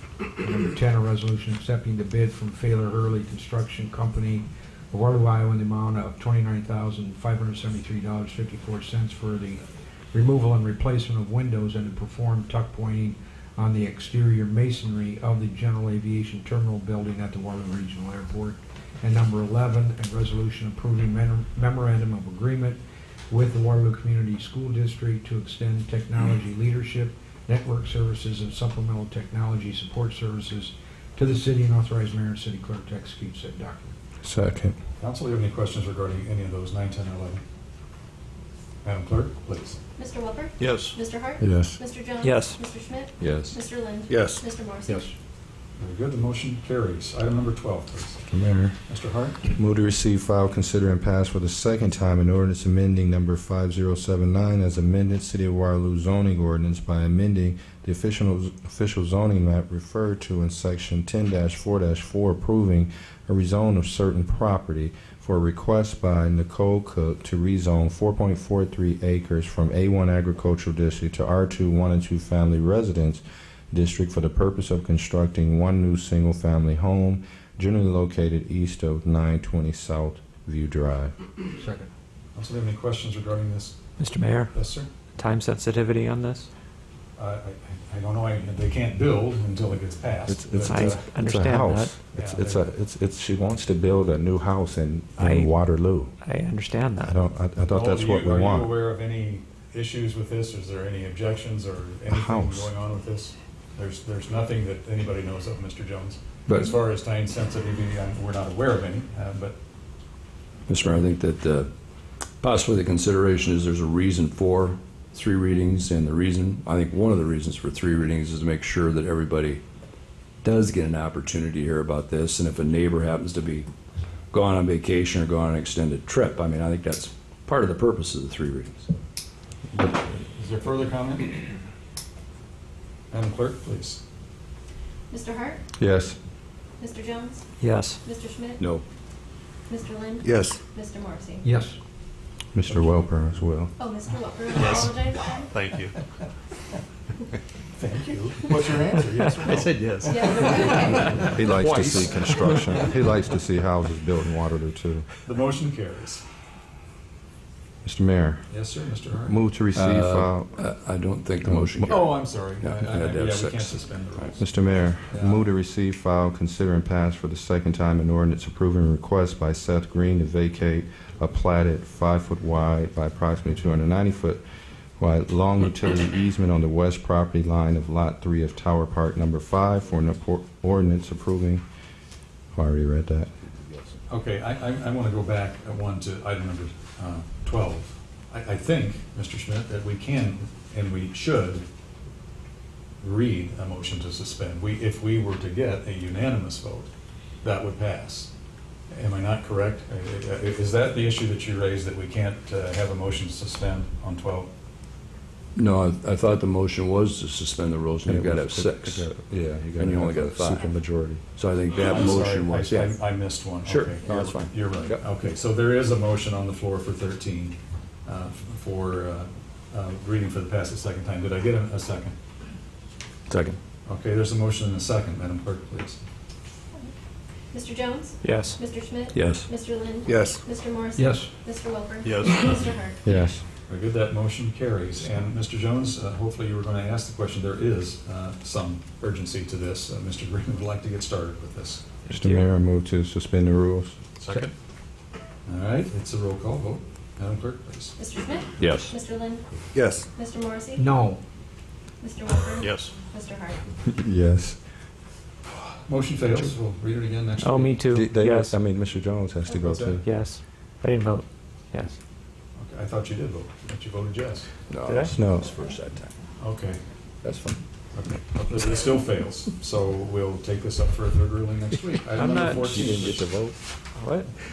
And Number ten, a resolution accepting the bid from Failer Hurley Construction Company of Waterloo, Iowa in the amount of twenty-nine thousand, five hundred seventy-three dollars, fifty-four cents for the removal and replacement of windows and to perform tuck pointing on the exterior masonry of the General Aviation Terminal Building at the Waterloo Regional Airport. And number 11, a resolution approving mem- memorandum of agreement with the Waterloo Community School District to extend technology leadership, network services, and supplemental technology support services to the city and authorize mayor and city clerk to execute said document. Second. Council, do you have any questions regarding any of those, nine, 10, and 11? Madam Clerk, please. Mr. Welper? Yes. Mr. Hart? Yes. Mr. Jones? Yes. Mr. Schmidt? Yes. Mr. Lind? Yes. Mr. Morrison? Very good, the motion carries. Item number 12, please. Mr. Mayor, Mr. Hart? move to receive, file, consider, and pass for the second time an ordinance amending number 5079 as amended City of Waterloo zoning ordinance by amending the official, official zoning map referred to in section 10-4-4 approving a rezone of certain property for a request by Nicole Cook to rezone 4.43 acres from A1 agricultural district to R2 1 and 2 family residence district for the purpose of constructing one new single-family home generally located east of 920 South View Drive. Second. Council, do you have any questions regarding this? Mr. Mayor, Yes, sir? time sensitivity on this? I- I I don't know, I- they can't build until it gets passed. It's, it's, but, I it's uh, a- it's understand a that. house. It's, it's a it's, it's she wants to build a new house in, in I- Waterloo. I understand I that. don't I, I thought Noel, that's do what you- we Are you want. aware of any issues with this? Is there any objections or anything house. going on with this? There's, there's nothing that anybody knows of, Mr. Jones. But- As far as time sensitivity, I'm- we're not aware of any, uh, but Mr. Mayor, I think that uh, possibly the consideration is there's a reason for three readings, and the reason, I think one of the reasons for three readings is to make sure that everybody does get an opportunity to hear about this, and if a neighbor happens to be gone on vacation or gone on an extended trip, I mean, I think that's part of the purpose of the three readings. is there further comment? Madam Clerk, please. Mr. Hart? Yes. Mr. Jones? Yes. Mr. Schmidt? No. Mr. Lind? Yes. Mr. Morrissey? Yes. Mr. Welper as well. Oh, Mr. Welper, I apologize. Thank you. Thank you. What's your answer, yes or no? yes. Yes. He likes Twice. to see construction. he likes to see houses built in Waterloo too. The motion carries. Mr. Mayor, Yes, sir, Mr. Hart? move to receive, Uh, file. I- I don't think the motion carries. Oh, I'm sorry. I- Yeah, I- and Yeah, I'd have we six. can't suspend the rules. Mr. Mayor, Yeah. move to receive, file, consider, and pass for the second time an ordinance approving a request by Seth Green to vacate a platted five-foot wide by approximately 290-foot wide long utility easement on the west property line of Lot 3 of Tower Park Number 5 for an appor- ordinance approving, I already read that. Okay, I, I, I want to go back at one to item number uh, 12. I, I think, Mr. Schmidt, that we can and we should read a motion to suspend. We, if we were to get a unanimous vote, that would pass. Am I not correct? I- I- Is that the issue that you raised, that we can't uh, have a motion to suspend on 12? No, I- I thought the motion was to suspend the rules, and you've got to have six. Yeah. And you only got five. Supermajority. So I think that I'm sorry, motion was, I- yeah. I I missed one. Sure. Okay, No, that's fine. You're right. Yep. Okay, so there is a motion on the floor for 13, uh, for uh, uh, reading for the past a second time. Did I get a a second? Second. Okay, there's a motion and a second. Madam Clerk, please. Mr. Jones? Yes. Mr. Schmidt? Yes. Mr. Lind? Yes. Mr. Morrissey? Yes. Mr. Welper? Yes. Mr. Hart? Yes. Very good, that motion carries. And Mr. Jones, uh, hopefully you were going to ask the question. There is uh, some urgency to this. Uh, Mr. Green would like to get started with this. Mr. Mayor, move to suspend the rules. Second. All right, it's a roll call vote. Madam Clerk, please. Mr. Schmidt? Yes. Mr. Lind? Yes. Mr. Morrissey? No. Mr. Welper? Yes. Mr. Hart? Yes. Motion fails. We'll read it again next week. Oh, me too. They- they- Yes. I mean, Mr. Jones has to go too. Yes. I didn't vote. Yes. Okay, I thought you did vote, but you voted yes. No, Did I? it's- No. it's first that time. Okay. That's fine. It it still fails, so we'll take this up for a third ruling next week. Item number I'm not- You didn't 14. get to vote? What? Did